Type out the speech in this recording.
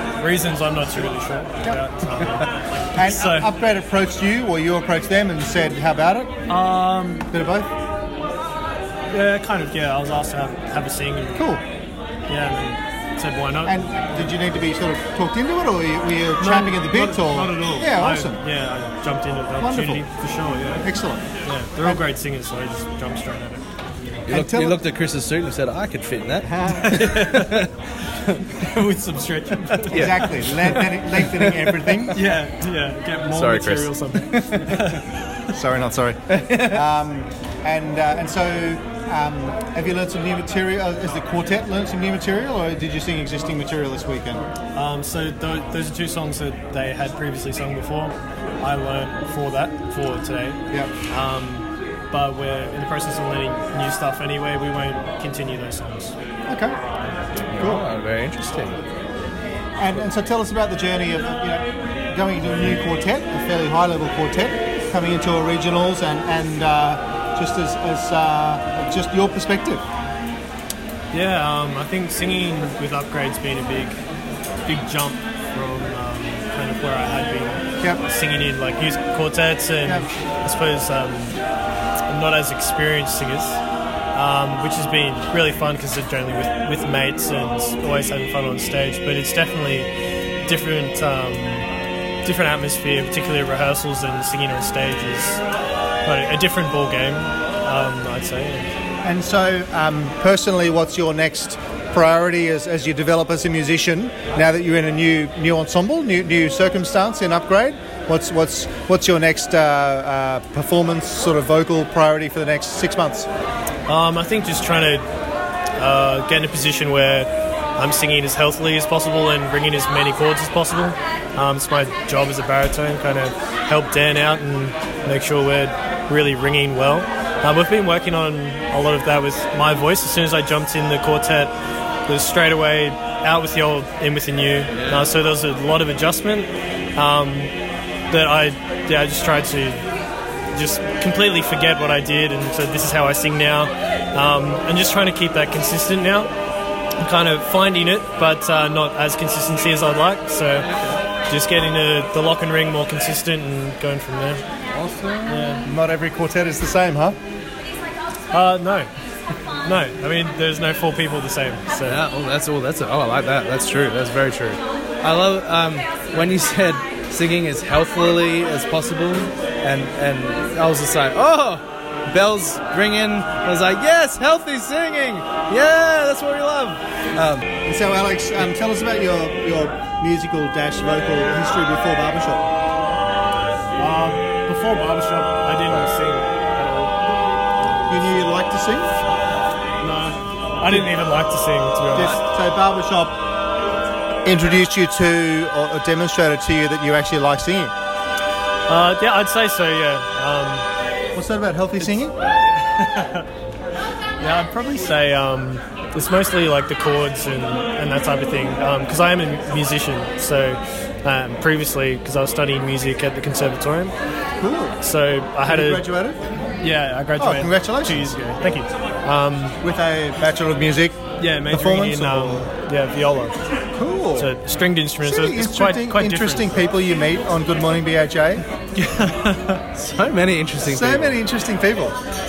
for reasons I'm not too really sure. About, um, And So- uh, Upgrade approached you, or you approached them, and said, "How about it?" um, Bit of both. Yeah, kind of. Yeah, I was asked to have, have a sing. And, Cool. Yeah, and then said why not. And did you need to be sort of talked into it, or were you, were you champing at the bit? not, or Not at all. Yeah, I- awesome. Yeah, I jumped into the opportunity for sure. Yeah. Excellent. yeah, they're all great singers, so I just jumped straight at it. You, And looked, tell you us- looked at Chris's suit and said, "I could fit in that." With some stretching. Exactly. Lengthening, lengthening everything. yeah, yeah. Get more Sorry, Chris. material something. sorry, not sorry. um, and uh, and so, um, have you learned some new material? Has the quartet learned some new material, or did you sing existing material this weekend? Um, so th- those are two songs that they had previously sung before. I learned for that for today. Yeah. Um, but we're in the process of learning new stuff anyway. We won't continue those songs. Okay. Oh, very interesting. And, and so, tell us about the journey of you know, going into a new quartet, a fairly high level quartet, coming into a regionals, and and uh, just as, as uh, just your perspective. Yeah, um, I think singing with upgrades been a big, big jump from um, kind of where I had been Yep. singing in like youth quartets and Yep. I suppose um, I'm not as experienced singers, um, which has been really fun because they're generally with, with mates and always having fun on stage. But it's definitely different, um, different atmosphere, particularly rehearsals and singing on stage is quite a, a different ball game, um, I'd say. And so, um, personally, what's your next priority as, as you develop as a musician now that you're in a new new ensemble, new new circumstance in upgrade? What's what's what's your next uh, uh, performance sort of vocal priority for the next six months? Um, I think just trying to uh, get in a position where I'm singing as healthily as possible and bringing as many chords as possible. Um, it's my job as a baritone, kind of help Dan out and make sure we're really ringing well. Um, we've been working on a lot of that with my voice. As soon as I jumped in the quartet, it was straight away out with the old, in with the new. Uh, so there was a lot of adjustment um, that I, yeah, I just tried to just completely forget what I did, and so this is how I sing now. Um, and just trying to keep that consistent now. I'm kind of finding it, but uh, not as consistency as I'd like. So just getting the, the lock and ring more consistent and going from there. Not every quartet is the same, huh? Uh, no. No, I mean, there's no four people the same. So Yeah, oh, that's all. that's oh, I like that. That's true. That's very true. I love um, when you said singing as healthily as possible, and and I was just like, oh, bells ringing. I was like, yes, healthy singing. Yeah, that's what we love. Um, So, Alex, um, tell us about your, your musical dash vocal history before barbershop. um, before barbershop, I didn't sing at all. You knew you liked to sing? No, I didn't even like to sing to be honest. So, barbershop introduced you to or, or demonstrated to you that you actually like singing. Uh, yeah, I'd say so. Yeah, What's that about healthy singing? um, yeah, I'd probably say um, it's mostly like the chords and, and that type of thing. Because I am a musician, so um, previously, because I was studying music at the conservatorium, Cool. so I had You a graduated yeah, I graduated. Oh, congratulations. Two years ago. Thank you. Um, with a Bachelor of Music. yeah, majoring Performance in um, yeah viola, Cool. so stringed instruments. It's So really it's quite interesting, quite interesting different. people you meet on Good Morning BHA. so many interesting. So people. many interesting people.